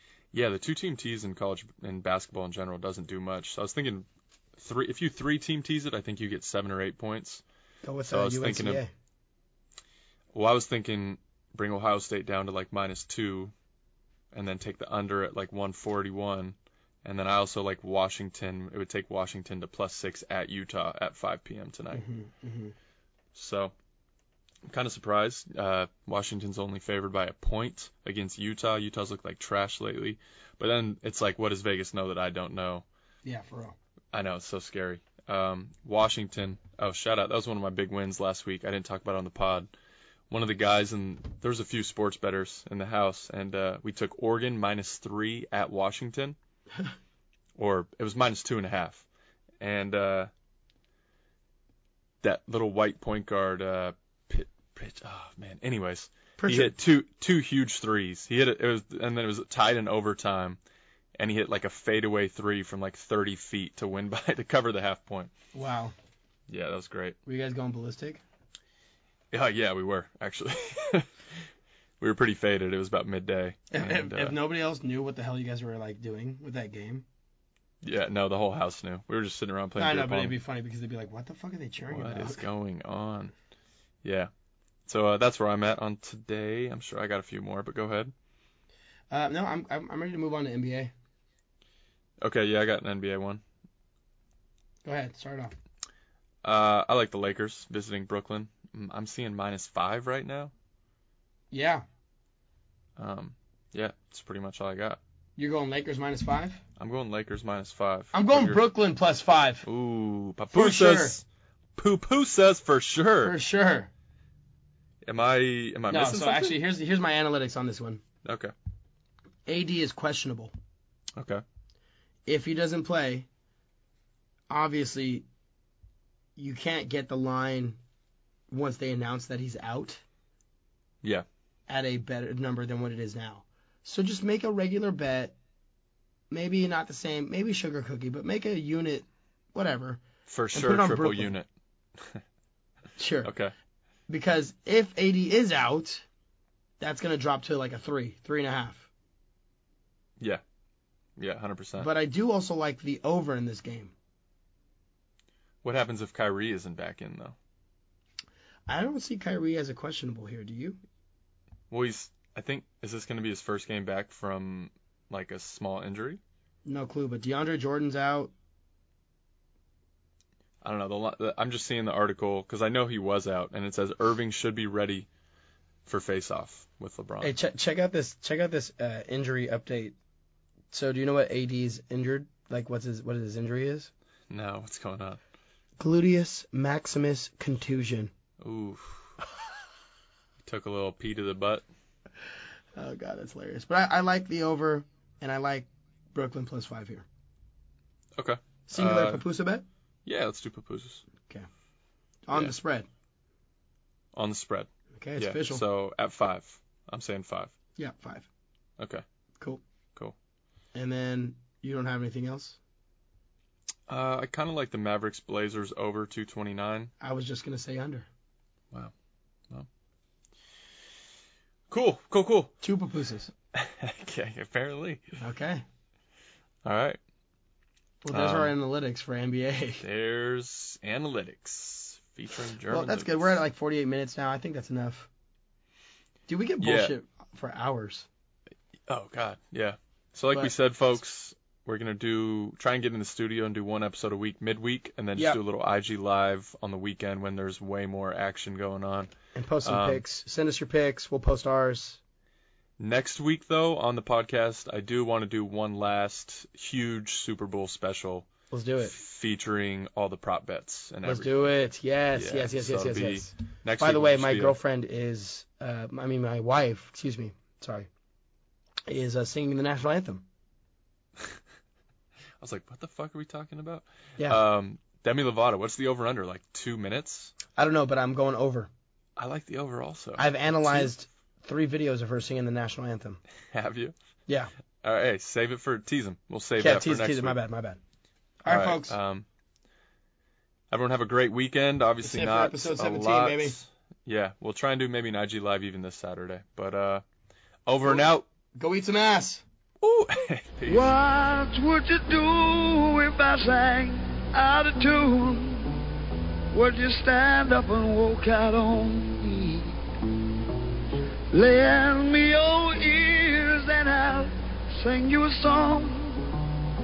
Yeah, the two team tease in college in basketball in general doesn't do much. So I was thinking three. If you three team tease it, I think you get seven or eight points. Go with so I uh, was thinking of- UNCA. Well, I was thinking bring Ohio State down to like minus two, and then take the under at like 141, and then I also like Washington. It would take Washington to plus six at Utah at 5 p.m. tonight. Mhm, mhm. So I'm kind of surprised. Uh, Washington's only favored by a point against Utah. Utah's looked like trash lately, but then it's like, what does Vegas know that I don't know? Yeah, for real. I know it's so scary. Um, Washington. Oh, shout out. That was one of my big wins last week. I didn't talk about it on the pod. one of the guys and there was a few sports betters in the house and uh, we took Oregon minus three at Washington, or it was minus two and a half, and uh, that little white point guard, uh, Pitt, Pitt, oh man. Anyways, he hit two two huge threes. He hit it, it was and then it was tied in overtime, and he hit like a fadeaway three from like 30 feet to win by to cover the half point. Wow. Yeah, that was great. Were you guys going ballistic? Yeah, yeah, we were actually. we were pretty faded. It was about midday. If, if, And, uh, if nobody else knew what the hell you guys were like doing with that game, yeah, no, the whole house knew. We were just sitting around playing. I beer know, but pong. it'd be funny because they'd be like, "What the fuck are they cheering What about?" is going on? Yeah. So uh, that's where I'm at on today. I'm sure I got a few more, but go ahead. Uh, no, I'm, I'm I'm ready to move on to NBA. Okay, yeah, I got an NBA one. Go ahead, start off. Uh, I like the Lakers visiting Brooklyn. Mm, I'm seeing minus five right now. Yeah, Um, yeah, that's pretty much all I got. you're going Lakers minus five. I'm going Lakers minus five. I'm going Brooklyn. Brooklyn plus five Ooh, For sure. papoosas. Poo-poosas for sure. for sure. Am I am I no, so missing something? actually, here's here's my analytics on this one. Okay. AD is questionable. Okay. If he doesn't play, obviously, you can't get the line once they announce that he's out. Yeah. At a better number than what it is now. So just make a regular bet. Maybe not the same, maybe sugar cookie, but make a unit, whatever. For put sure it on triple Brooklyn. unit. Sure. Okay. Because if AD is out, that's gonna drop to like a three, three and a half. Yeah, 100%. But I do also like the over in this game. what happens if Kyrie isn't back in though? I don't see Kyrie as a questionable here, do you? Well, he's I think is this going to be his first game back from like a small injury? No clue, but DeAndre Jordan's out. I don't know. The, li- the I'm just seeing the article cuz I know he was out and it says Irving should be ready for face-off with LeBron. Hey, check check out this check out this uh, injury update. So do you know what AD's injured? Like what's his what his injury is? no, what's going on? Gluteus maximus contusion. Ooh. Took a little pee to the butt. Oh god, that's hilarious. But I, I like the over, and I like Brooklyn plus five here. Okay. Singular Uh, Papusa bet Yeah, let's do papooses. on yeah. the spread. on the spread. Okay, it's yeah. official. So at five, I'm saying five. Yeah, five. Okay. And then you don't have anything else. Uh, I kind of like the Mavericks Blazers over 229. I was just gonna say under. Cool, cool, cool. Two Papusas. okay, apparently. Okay. All right. Well, there's our Um, analytics for NBA. There's analytics featuring German. Well, that's good. dudes. We're at like 48 minutes now. I think that's enough. Dude, we get Yeah. bullshit for hours. Oh God, yeah. So like we But- said, folks, we're gonna do try and get in the studio and do one episode a week midweek, and then just Yep. do a little IG live on the weekend when there's way more action going on. And post some Um, pics. Send us your pics. We'll post ours. Next week, though, on the podcast, I do want to do one last huge Super Bowl special. Let's do it. featuring all the prop bets and Let's everything. do it. Yes, Yeah, yes, yes, so yes, yes, it'll be- yes. Next By week the will way, just my be a- girlfriend is, uh, I mean, my wife, excuse me, sorry, is uh, singing the national anthem. I was like, what the fuck are we talking about? Yeah. Um, Demi Lovato, what's the over under? Like two minutes? I don't know, but I'm going over. I like the over also. I've analyzed three videos of her singing the national anthem. Have you? Yeah. All right, hey, save it for teasing. We'll save yeah, that tease, for next tease it. week. My bad, my bad. All right, uh, folks. Um, everyone have a great weekend. Obviously it for not episode a 17, lot. baby. Yeah, we'll try and do maybe an IG live even this Saturday. But uh, over and out. Go eat some ass. Ooh. Peace. What would you do if I sang out of tune? Would you stand up and walk out on me? Lend me your ears and I'll sing you a song.